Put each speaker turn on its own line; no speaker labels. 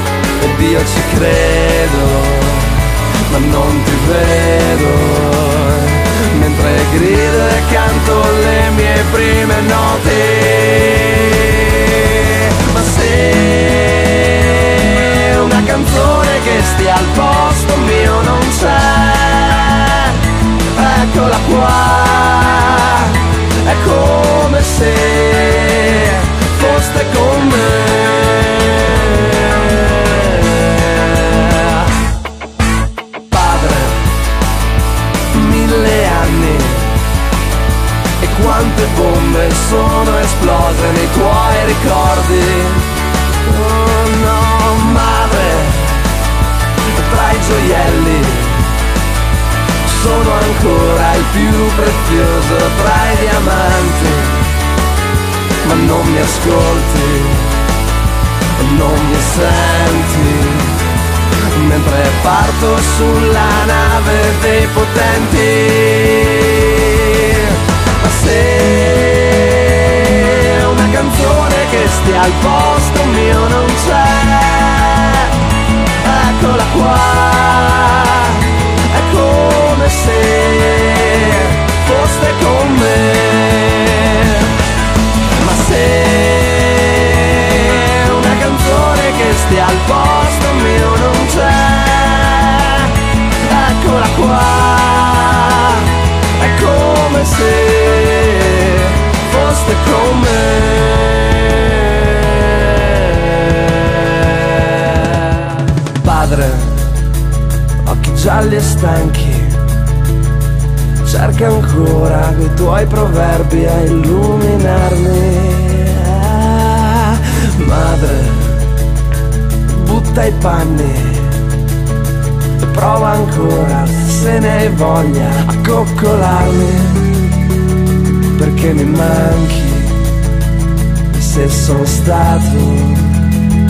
ed io ci credo, ma non ti vedo. Mentre grido e canto le mie prime note. Ma se una canzone che stia al posto mio non c'è, eccola Ecco qua, è come se foste con me. Padre, mille anni e quante bombe sono esplose nei tuoi ricordi. Oh no, madre, tra i gioielli sono ancora il più prezioso tra i diamanti. Ma non mi ascolti, non mi senti mentre parto sulla nave dei potenti. Ma se una canzone che stia al posto mio non c'è, eccola qua, Ecco è come se foste con me. Ma se una canzone che stia al posto mio non c'è, eccola qua, è come se foste con me. Padre, occhi gialli e stanchi, cerca ancora coi tuoi proverbi a illuminarmi. Ah, madre, butta i panni e prova ancora, se ne hai voglia, a coccolarmi. Perché mi manchi, se sono stato